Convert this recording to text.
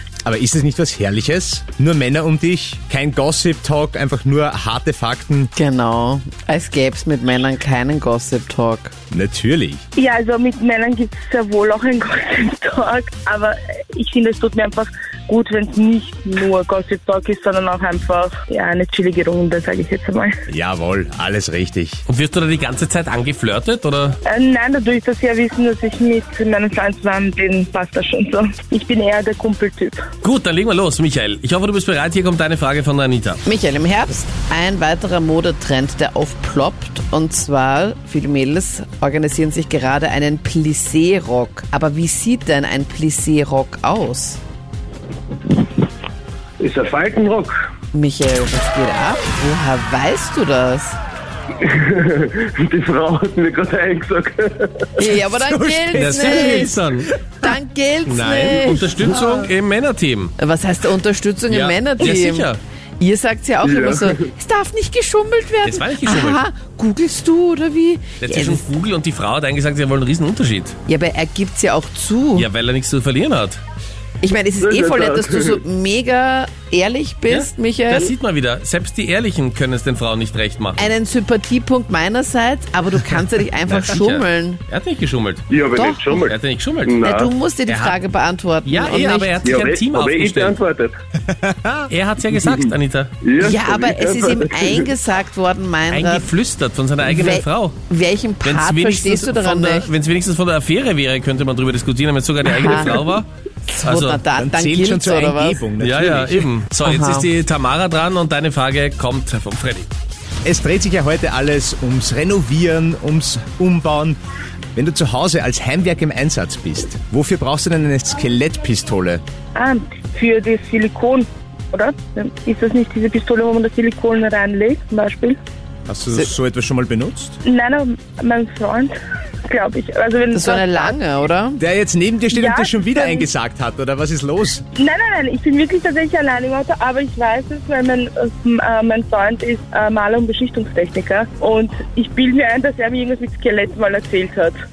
Aber ist es nicht was Herrliches? Nur Männer um dich, kein Gossip-Talk, einfach nur harte Fakten. Genau. Als gäbe es mit Männern keinen Gossip Talk. Natürlich. Ja, also mit Männern gibt es sehr wohl auch einen Gossip Talk, aber ich finde, es tut mir einfach gut, wenn es nicht nur Gossip Talk ist, sondern auch einfach ja, eine chillige Runde, sage ich jetzt einmal. Jawohl, alles richtig. Und wirst du da die ganze Zeit angeflirtet oder? Äh, nein, dadurch, dass sie ja wissen, dass ich mit meinem Freund zusammen bin, passt das schon so. Ich bin eher der Kumpeltyp. Gut, dann legen wir los, Michael. Ich hoffe, du bist bereit. Hier kommt deine Frage von der Anita. Michael, im Herbst ein weiterer Modetrend, der aufploppt. Und zwar, viele Mädels organisieren sich gerade einen Plissé-Rock. Aber wie sieht denn ein Plissé-Rock aus? Ist ein Falkenrock. Michael, was geht ab? Woher weißt du das? Die Frau hat mir gerade eingesagt. Ja, aber dann gilt's nicht. dann. Dann gilt's Nein, nicht. Unterstützung im Männerteam. Was heißt Unterstützung Ja, im Männerteam? ja, sicher. Ihr sagt ja auch Ja. immer so, es darf nicht geschummelt werden. Es war nicht geschummelt. Aha, googelst du oder wie? Der Ja, zwischen Google und die Frau hat eigentlich gesagt, sie wollen einen riesen Unterschied. Ja, aber er gibt's ja auch zu. Ja, weil er nichts zu verlieren hat. Ich meine, es ist Das eh ist voll nett, das. dass du so mega ehrlich bist, ja? Michael. Das sieht man wieder. Selbst die Ehrlichen können es den Frauen nicht recht machen. Einen Sympathiepunkt meinerseits, aber du kannst ja dich Na, einfach sicher. schummeln. Er hat nicht geschummelt. Ich habe Doch. nicht geschummelt. Er hat ja nicht geschummelt. Nein. Na, du musst dir die Er hat- Frage beantworten. Ja, und eh, nicht, aber er hat sich Ja, ein Team aber ich aufgestellt. beantwortet. Er hat's ja gesagt, Anita. ja, hab aber ich es ist ihm beantwortet. eingesagt worden, Meinrad. Eingeflüstert von seiner eigenen wel- Frau. Welchen Wenn's Part wenigstens verstehst du daran von ne? der, nicht? Wenn's wenigstens von der Affäre wäre, könnte man drüber diskutieren, wenn es sogar die eigene Aha. Frau war. Also, Na, da, Dann, Ah, dann, zählt schon gilt's, zur oder was? Eingebung, ja, natürlich. ja, eben. So, jetzt Aha. ist die Tamara dran und deine Frage kommt von Freddy. Es dreht sich ja heute alles ums Renovieren, ums Umbauen. Wenn du zu Hause als Heimwerk im Einsatz bist, wofür brauchst du denn eine Skelettpistole? Ah, für das Silikon, oder? Ist das nicht diese Pistole, wo man das Silikon reinlegt, zum Beispiel? Hast du so etwas schon mal benutzt? Nein, aber mein Freund, glaube ich. Also wenn Das ist so eine lange, oder? Der jetzt neben dir steht Ja, und dir schon wieder dann- eingesagt hat, oder was ist los? Nein, nein, nein, ich bin wirklich tatsächlich allein im Auto, aber ich weiß es, weil mein, äh, mein Freund ist äh, Maler und Beschichtungstechniker und ich bilde mir ein, dass er mir irgendwas mit Skelett mal erzählt hat.